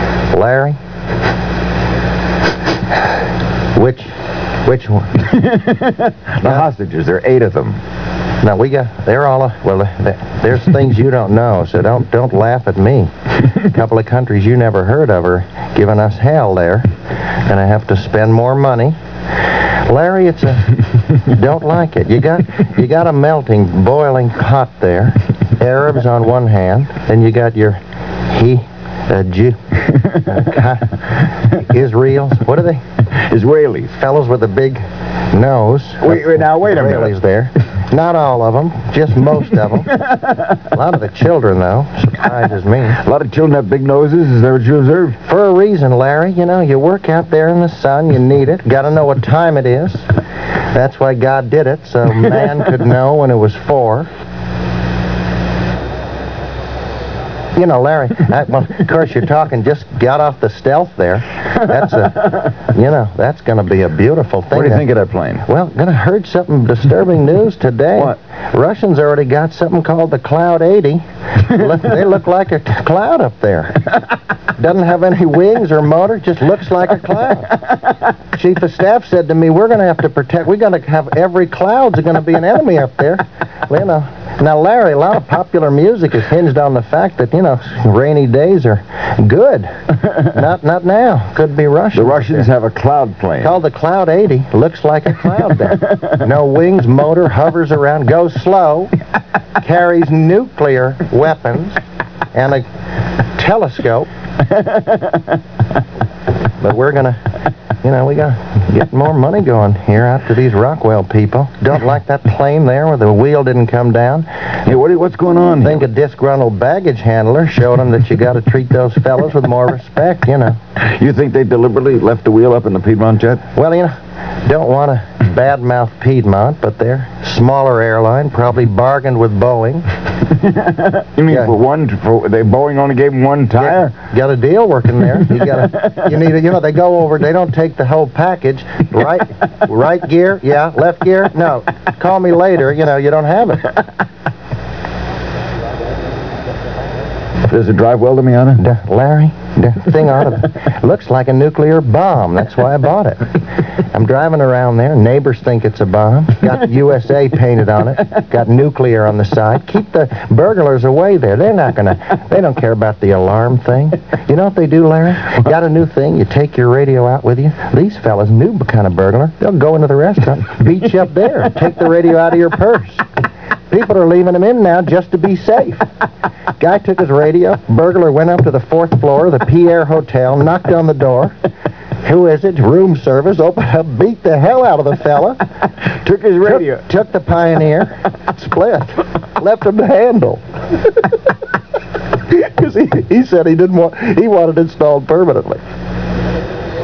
Larry? Which, which one? The hostages, there are eight of them. Now we got, they're all, uh, well, there's things you don't know, so don't, don't laugh at me. A couple of countries you never heard of are giving us hell there. and I have to spend more money. Larry, it's a, don't like it. You got, you got a melting, boiling pot there. Arabs on one hand, then you got your he, a Jew, uh, Israels. What are they? Israelis. Fellows with a big nose. Wait, wait, now, wait a minute. Israelis there. Not all of them, just most of them. a lot of the children, though, surprises me. A lot of children have big noses. Is that what you observed? For a reason, Larry. You know, you work out there in the sun, you need it. Got to know what time it is. That's why God did it, so man could know when it was four. You know, Larry, I, well, of course, you're talking, just got off the stealth there. That's a, you know, that's going to be a beautiful thing. What do you that- think of that plane? well, gonna heard something disturbing news today. What? Russians already got something called the Cloud 80. Look- they look like a cloud up there. Doesn't have any wings or motor, just looks like a cloud. Chief of Staff said to me, "We're gonna have to protect. We're gonna have every cloud's gonna be an enemy up there." Well, you know. Now, Larry, a lot of popular music is hinged on the fact that you know rainy days are good. not not now. Could be Russian. The Russians have a cloud plane. Called the Cloud 80. Looks like a cloud there. No wings, motor, hovers around, goes slow, carries nuclear weapons, and a telescope. But we're gonna, you know, we gotta get more money going here out to these Rockwell people. Don't like that plane there where the wheel didn't come down. Hey, what, what's going on Think a disgruntled baggage handler showed them that you got to treat those fellows with more respect, you know. You think they deliberately left the wheel up in the Piedmont jet? Well, you know, don't want to badmouth Piedmont, but they're smaller airline, probably bargained with Boeing. You mean Yeah. for one? For, they Boeing only gave them one tire? Got a deal working there. You got to, you need, a, you know, they go over. They don't take the whole package. Right, right gear, yeah. Left gear, no. Call me later. You know, you don't have it. Does it drive well to Miata? D- Larry, thing ought to looks like a nuclear bomb. That's why I bought it. I'm driving around there. Neighbors think it's a bomb. Got USA painted on it. Got nuclear on the side. Keep the burglars away there. They're not gonna. They don't care about the alarm thing. You know what they do, Larry? Got a new thing. You take your radio out with you. These fellas, new kind of burglar. They'll go into the restaurant, beat you up there, take the radio out of your purse. People are leaving them in now just to be safe. Guy took his radio. Burglar went up to the fourth floor of the Pierre Hotel, knocked on the door. Who is it? Room service. Opened up, beat the hell out of the fella. Took his radio. took the Pioneer, split, left him the handle. Because he, he said he didn't want, he wanted it installed permanently.